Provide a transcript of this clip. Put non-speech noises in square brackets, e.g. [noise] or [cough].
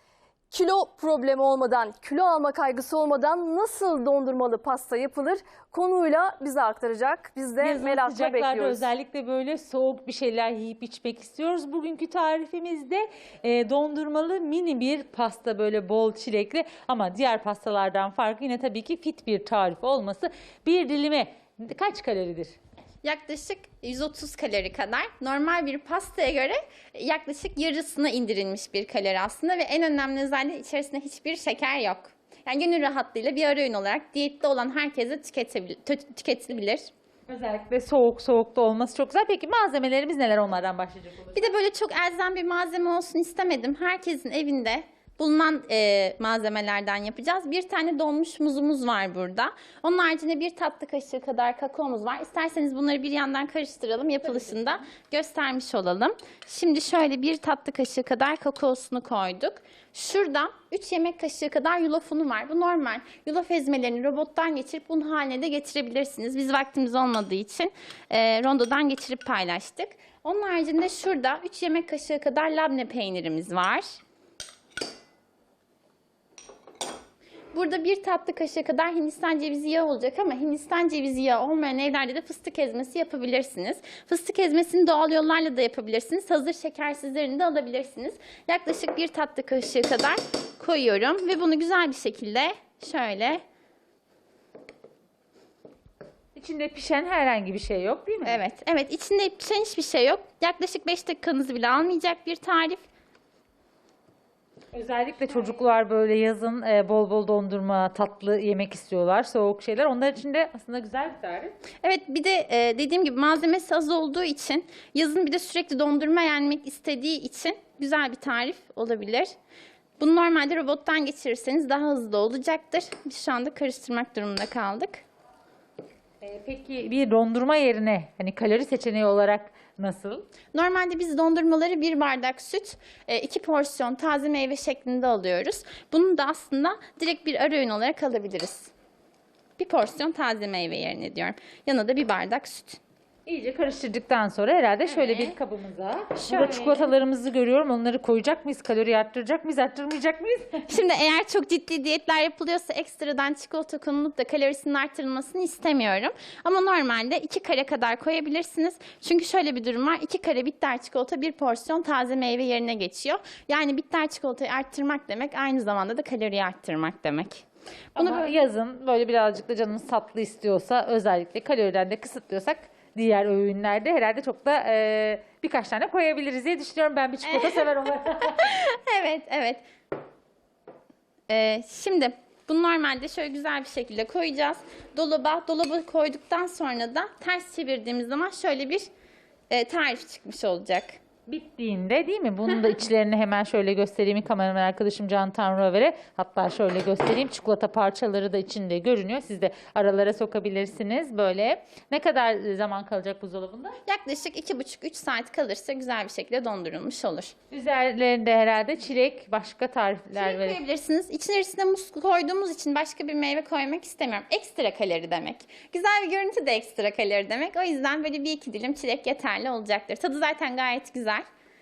kilo problemi olmadan, kilo alma kaygısı olmadan nasıl dondurmalı pasta yapılır konuyla bize aktaracak. Biz de Yazın merakla bekliyoruz. özellikle böyle soğuk bir şeyler yiyip içmek istiyoruz. Bugünkü tarifimizde e, dondurmalı mini bir pasta böyle bol çilekli ama diğer pastalardan farkı yine tabii ki fit bir tarif olması. Bir dilime kaç kaloridir? Yaklaşık 130 kalori kadar. Normal bir pastaya göre yaklaşık yarısına indirilmiş bir kalori aslında ve en önemli özelliği içerisinde hiçbir şeker yok. Yani gönül rahatlığıyla bir ara öğün olarak diyette olan herkese tüketilebilir. Özellikle soğuk soğukta olması çok güzel. Peki malzemelerimiz neler onlardan başlayacak olursak? Bir de böyle çok elzem bir malzeme olsun istemedim. Herkesin evinde bulunan e, malzemelerden yapacağız. Bir tane donmuş muzumuz var burada. Onun haricinde bir tatlı kaşığı kadar kakaomuz var. İsterseniz bunları bir yandan karıştıralım. Yapılışında göstermiş olalım. Şimdi şöyle bir tatlı kaşığı kadar kakaosunu koyduk. Şurada 3 yemek kaşığı kadar yulaf unu var. Bu normal. Yulaf ezmelerini robottan geçirip un haline de getirebilirsiniz. Biz vaktimiz olmadığı için e, rondodan geçirip paylaştık. Onun haricinde şurada 3 yemek kaşığı kadar labne peynirimiz var. Burada bir tatlı kaşığı kadar Hindistan cevizi yağı olacak ama Hindistan cevizi yağı olmayan evlerde de fıstık ezmesi yapabilirsiniz. Fıstık ezmesini doğal yollarla da yapabilirsiniz. Hazır şekersizlerini de alabilirsiniz. Yaklaşık bir tatlı kaşığı kadar koyuyorum ve bunu güzel bir şekilde şöyle İçinde pişen herhangi bir şey yok değil mi? evet evet içinde pişen hiçbir şey yok. Yaklaşık 5 dakikanızı bile almayacak bir tarif. Özellikle çocuklar böyle yazın e, bol bol dondurma, tatlı yemek istiyorlar, soğuk şeyler. Onlar için de aslında güzel bir tarif. Evet bir de e, dediğim gibi malzemesi az olduğu için yazın bir de sürekli dondurma yenmek istediği için güzel bir tarif olabilir. Bunu normalde robottan geçirirseniz daha hızlı olacaktır. Biz şu anda karıştırmak durumunda kaldık. E, peki bir dondurma yerine hani kalori seçeneği olarak nasıl? Normalde biz dondurmaları bir bardak süt, e, iki porsiyon taze meyve şeklinde alıyoruz. Bunu da aslında direkt bir ara öğün olarak alabiliriz. Bir porsiyon taze meyve yerine diyorum. Yanına da bir bardak süt. İyice karıştırdıktan sonra herhalde şöyle bir kabımıza. Şöyle. Burada çikolatalarımızı görüyorum. Onları koyacak mıyız? Kalori arttıracak mıyız? Arttırmayacak mıyız? [laughs] Şimdi eğer çok ciddi diyetler yapılıyorsa ekstradan çikolata konulup da kalorisinin arttırılmasını istemiyorum. Ama normalde iki kare kadar koyabilirsiniz. Çünkü şöyle bir durum var. iki kare bitter çikolata bir porsiyon taze meyve yerine geçiyor. Yani bitter çikolatayı arttırmak demek aynı zamanda da kaloriyi arttırmak demek. Bunu Ama böyle yazın böyle birazcık da canımız tatlı istiyorsa özellikle kaloriden de kısıtlıyorsak diğer öğünlerde herhalde çok da e, birkaç tane koyabiliriz diye düşünüyorum. Ben bir çikolata [laughs] sever olarak. evet, evet. Ee, şimdi bunu normalde şöyle güzel bir şekilde koyacağız. Dolaba, dolaba koyduktan sonra da ters çevirdiğimiz zaman şöyle bir e, tarif çıkmış olacak. Bittiğinde değil mi? Bunun da [laughs] içlerini hemen şöyle göstereyim kameraman arkadaşım Can Tanrıver'e. Hatta şöyle göstereyim. Çikolata parçaları da içinde görünüyor. Siz de aralara sokabilirsiniz böyle. Ne kadar zaman kalacak buzdolabında? Yaklaşık 2,5-3 saat kalırsa güzel bir şekilde dondurulmuş olur. Üzerlerinde herhalde çilek, başka tarifler Çilek verin. koyabilirsiniz. İçerisine muz koyduğumuz için başka bir meyve koymak istemiyorum. Ekstra kalori demek. Güzel bir görüntü de ekstra kalori demek. O yüzden böyle bir iki dilim çilek yeterli olacaktır. Tadı zaten gayet güzel.